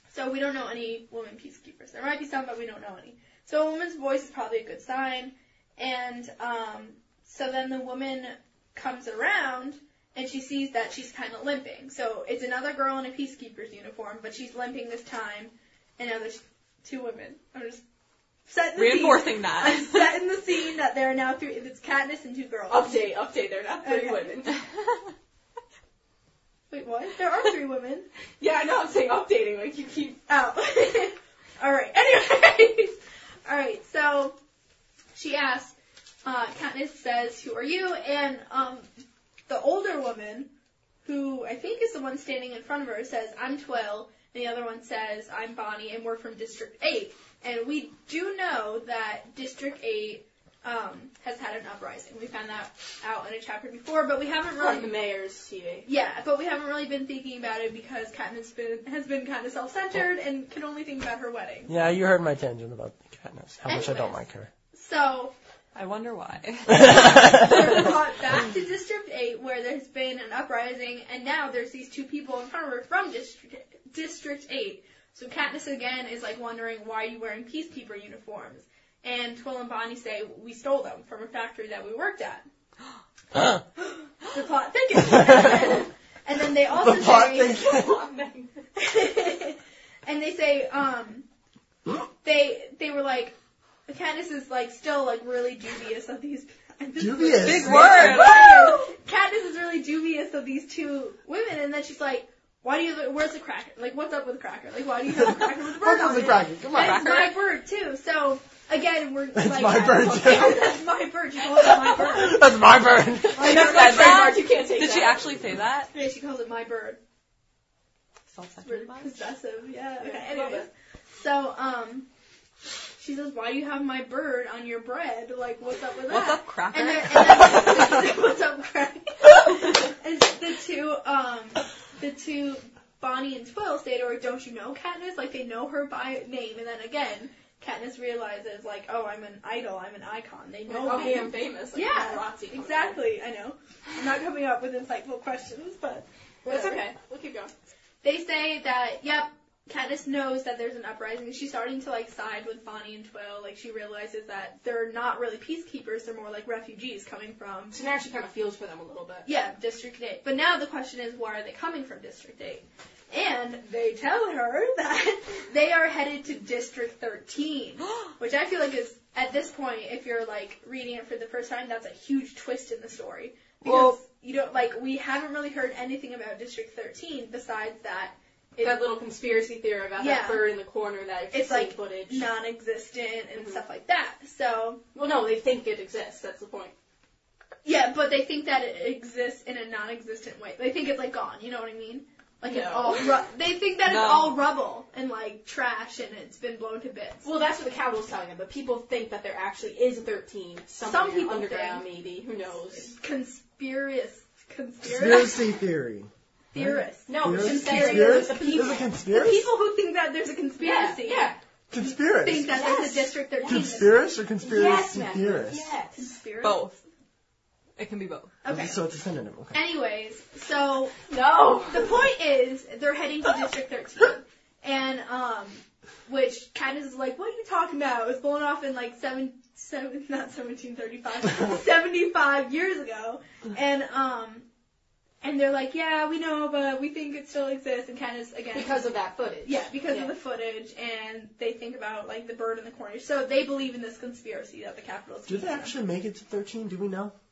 So we don't know any women peacekeepers. There might be some, but we don't know any. So a woman's voice is probably a good sign. And um, so then the woman comes around and she sees that she's kind of limping. So it's another girl in a peacekeeper's uniform, but she's limping this time. And now there's two women. I'm just setting the Scene. Reinforcing I'm that. setting the scene that there are now three. It's Katniss and two girls. Update, update. They're not three Okay. women. Wait, what? There are three women. Yeah, I know. I'm saying updating. Like you keep. Oh. All right. Anyways. All right. So she asks. Uh, Katniss says, "Who are you?" And um, the older woman, who I think is the one standing in front of her, says, "I'm Twill," and the other one says, "I'm Bonnie, and we're from District Eight." And we do know that District Eight um, has had an uprising. We found that out in a chapter before, but we haven't really From the mayor's TV. yeah, but we haven't really been thinking about it because Katniss been, has been kind of self-centered and can only think about her wedding. Yeah, you heard my tangent about Katniss. How much I don't Anyways. like her. So I wonder why. we're brought back to District 8 where there's been an uprising and now there's these two people in front of her from District, District 8. So Katniss again is like wondering why are you wearing peacekeeper uniforms? And Twill and Bonnie say, we stole them from a factory that we worked at. Huh. The plot thickens. and then they also the plot say, thing. and they say, um, they they were like, Katniss is like still like really dubious of these. Dubious. Big word. Katniss is really dubious of these two women, and then she's like, "Why do you? Where's the cracker? Like, what's up with the cracker? Like, why do you have a cracker with a bird What on was the it? bracket? Come on. And it's my bird too. So again, we're It's like, my bird, too. That's my bird. You call it my bird. That's my bird. I That's said not that. trademarked. You can't take Did that. she actually say that? Yeah, she calls it my bird. It's really Self-centered possessive, yeah. Okay, I love anyways. So, um, she says, why do you have my bird on your bread? Like, what's up with What's that? up, cracker? And, then, and then, what's up, Craig? and the two, um, the two, Bonnie and Twill say to her, don't you know Katniss? Like, they know her by name. And then again, Katniss realizes, like, oh, I'm an idol, I'm an icon. They know Oh, me. hey, I'm famous. Like, Yeah, paparazzi. Exactly, I know. I'm not coming up with insightful questions, but That's whatever. okay. We'll keep going. They say that, yep, Katniss knows that there's an uprising. She's starting to like side with Bonnie and Twill. Like she realizes that they're not really peacekeepers. They're more like refugees coming from So now she kind of feels for them a little bit. yeah District Eight. But now the question is, why are they coming from District Eight? And they tell her that they are headed to District Thirteen, which I feel like is at this point, if you're like reading it for the first time, that's a huge twist in the story because Well- you don't like we haven't really heard anything about District Thirteen besides that. it- that little conspiracy theory about Yeah. that bird in the corner that if you It's see like footage. non-existent and Mhm. stuff like that. So Well, no, they think it exists. That's the point. yeah, but they think that it exists in a non-existent way. They think it's like gone. You know what I mean? Like it's No. all ru- they think that No. it's all rubble and like trash and it's been blown to bits. Well, that's what the cowboy was telling him. But people think that there actually is a 13. Some, Some people underground, maybe. Who knows? Conspiracy, conspiracy Conspiracy theory. theorists. No, There's she a said conspiracy? it was the There's people. a The conspiracy? people who think that there's a Yeah, conspiracy yeah. think Conspiracy. that Yes. there's a District 13. Conspiracy or Yes, conspiracy Matt, theorist? Yes. Conspiracy. Both. It can be both. Okay. So it's a synonym. Okay. Anyways, so No. Oh. The point is, they're heading to District 13. And, um, which Katniss is like, what are you talking about? It was blown off in like seven, seven, not 1735, 75 years ago. And, um, and they're like, yeah, we know, but we think it still exists. And Katniss, again, Because of that footage. yeah, because Yeah. of the footage, and they think about like the bird in the corner. So they believe in this conspiracy that the capital. Do they actually make it to 13? Do we know?